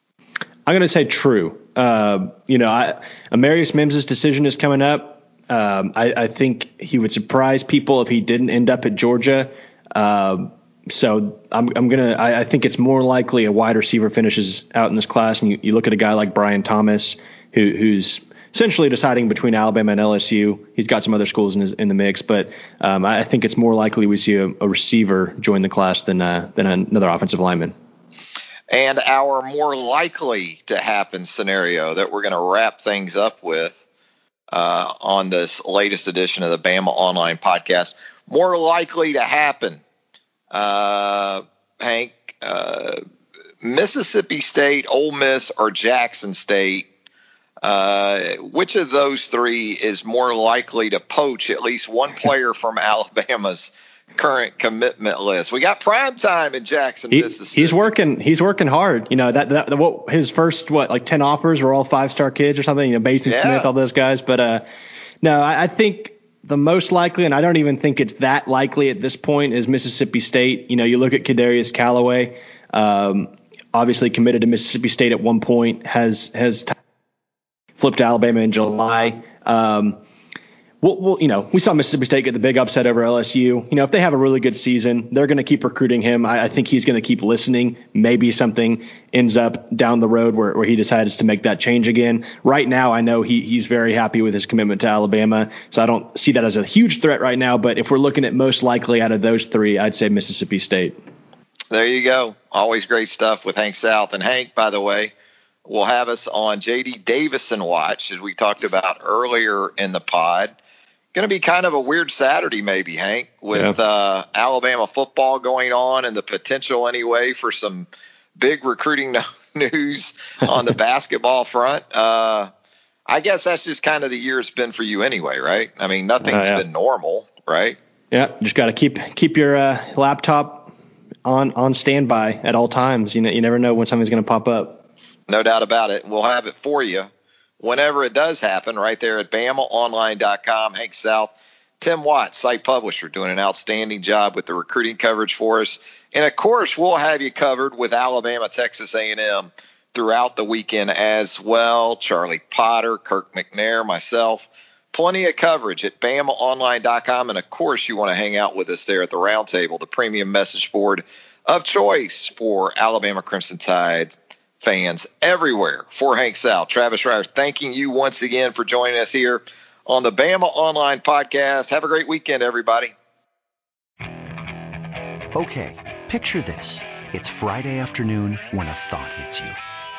I'm going to say true. Uh, you know, I, Amarius Mims' decision is coming up. Um, I, I, think he would surprise people if he didn't end up at Georgia. Um, so I'm, I'm gonna. I, I, think it's more likely a wide receiver finishes out in this class, and you, you look at a guy like Brian Thomas, who, who's essentially deciding between Alabama and LSU. He's got some other schools in his, in the mix, but um, I think it's more likely we see a, a receiver join the class than uh, than another offensive lineman. And our more likely to happen scenario that we're going to wrap things up with uh, on this latest edition of the Bama Online Podcast. More likely to happen, uh, Hank, uh, Mississippi State, Ole Miss, or Jackson State. Uh, which of those three is more likely to poach at least one player from Alabama's current commitment list. We got prime time in Jackson, he, Mississippi. He's working. He's working hard. You know that that what his first what like ten offers were all five star kids or something. You know, Mason yeah. Smith, all those guys. But uh, no, I, I, think the most likely, and I don't even think it's that likely at this point, is Mississippi State. You know, you look at Kadarius Callaway. Um, obviously committed to Mississippi State at one point. Has has flipped to Alabama in July. Um, We'll, we'll, you know, we saw Mississippi State get the big upset over LSU. You know, if they have a really good season, they're going to keep recruiting him. I, I think he's going to keep listening. Maybe something ends up down the road where, where he decides to make that change again. Right now, I know he, he's very happy with his commitment to Alabama, so I don't see that as a huge threat right now. But if we're looking at most likely out of those three, I'd say Mississippi State. There you go. Always great stuff with Hank South. And Hank, by the way, will have us on JD Davison watch, as we talked about earlier in the pod going to be kind of a weird Saturday, maybe, Hank, with yeah. uh, Alabama football going on and the potential, anyway, for some big recruiting news on the basketball front. Uh, I guess that's just kind of the year it's been for you, anyway, right? I mean, nothing's uh, yeah. been normal, right? Yeah, just got to keep keep your uh, laptop on on standby at all times. You know, you never know when something's going to pop up. No doubt about it. We'll have it for you whenever it does happen, right there at BamaOnline.com. Hank South, Tim Watts, site publisher, doing an outstanding job with the recruiting coverage for us. And of course, we'll have you covered with Alabama, Texas A&M throughout the weekend as well. Charlie Potter, Kirk McNair, myself. Plenty of coverage at BamaOnline.com. And of course, you want to hang out with us there at the roundtable, the premium message board of choice for Alabama Crimson Tide fans everywhere for Hank South. Travis Reier, thanking you once again for joining us here on the Bama Online Podcast. Have a great weekend, everybody. Okay, picture this. It's Friday afternoon when a thought hits you.